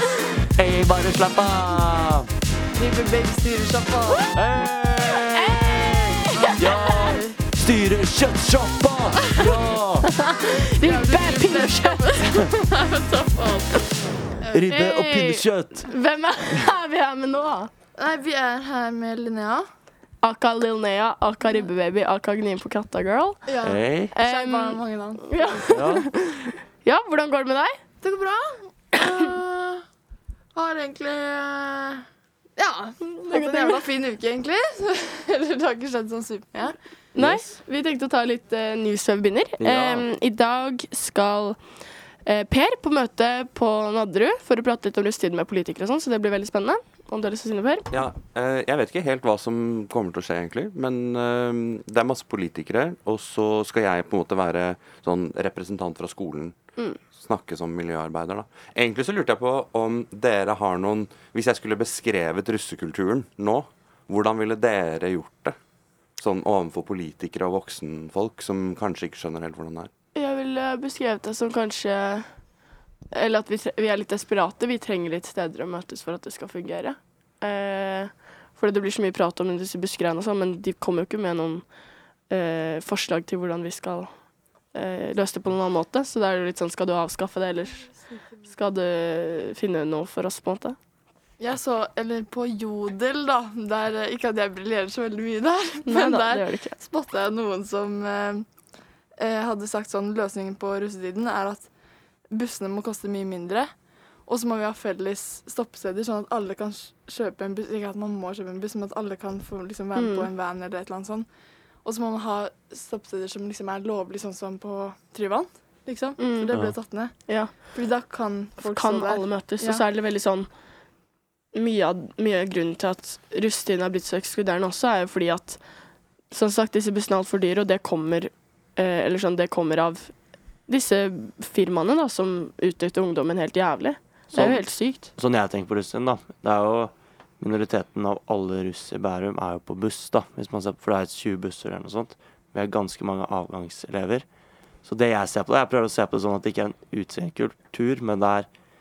Hey, bare slapp av. Driver begge styrer sjappa. Hey. Ja, styrer kjøttsjappa. Ja, Ribbe, pinnekjøtt. ribbe og pinnekjøtt. Hvem er vi her med nå? Nei, vi er her med Linnea. Aka Lil Nea, aka Ribbebaby, aka Gnien på katta girl. Ja. Hey. Kjær Em, barn, mange navn. ja. Ja. ja, hvordan går det med deg? Det går bra. Eh, har egentlig eh, Ja, hatt en jævla fin uke, egentlig. Eller det har ikke skjedd sånn supermye. Nei, Yes. vi tenkte å ta litt uh, newswebbinder. Ja. Em, I dag skal eh, Per på møte på Nadderud for å prate litt om rusttiden med politikere og sånn, så det blir veldig spennende. Om du har lyst til å si noe, Per? Ja, eh, jeg vet ikke helt hva som kommer til å skje, egentlig. Men eh, det er masse politikere, og så skal jeg på en måte være sånn representant fra skolen. Snakke som miljøarbeider, da. Egentlig så lurte jeg på om dere har noen Hvis jeg skulle beskrevet russekulturen nå, hvordan ville dere gjort det? Sånn overfor politikere og voksenfolk som kanskje ikke skjønner helt hvordan det er. Jeg ville beskrevet det som kanskje Eller at vi, tre- vi er litt desperate. Vi trenger litt steder å møtes for at det skal fungere. Eh, fordi det blir så mye prat om disse buskreiene og sånn, men de kommer jo ikke med noen eh, forslag til hvordan vi skal eh, løse det på noen annen måte. Så da er det jo litt sånn Skal du avskaffe det, eller skal du finne noe for oss, på en måte? Jeg så, eller på Jodel, da. Der, eh, ikke at jeg briljerer så veldig mye der, Nei men da, det der gjør det ikke. spotta jeg noen som eh, eh, hadde sagt sånn løsningen på russetiden er at bussene må koste mye mindre. Og så må vi ha felles stoppesteder, sånn at alle kan kj- kjøpe en buss. Ikke at man må kjøpe en buss, men at alle kan få liksom, være med på Mm. en van eller et eller annet sånt. Og så må man ha stoppesteder som liksom er lovlig, sånn som på Tryvann. Liksom. Mm. For det ble Ja. tatt ned. Ja. Fordi da kan folk kan stå der. alle møtes. Ja. Og så er det veldig sånn Mye av, mye av grunnen til at russetiden har blitt så ekskluderende også, er jo fordi at som sagt, disse bussene er altfor dyre, og det kommer eh, Eller sånn, det kommer av disse firmaene da, som utnytter ungdommen helt jævlig. Det er Sånn. jo helt sykt. Sånn jeg tenker på russen, da. Det er jo Minoriteten av alle russ i Bærum er jo på buss, da. Hvis man ser på, for det er 20 busser eller noe sånt. Vi er ganske mange avgangselever. Så det jeg ser på Jeg prøver å se på det sånn at det ikke er en utseende kultur, men det er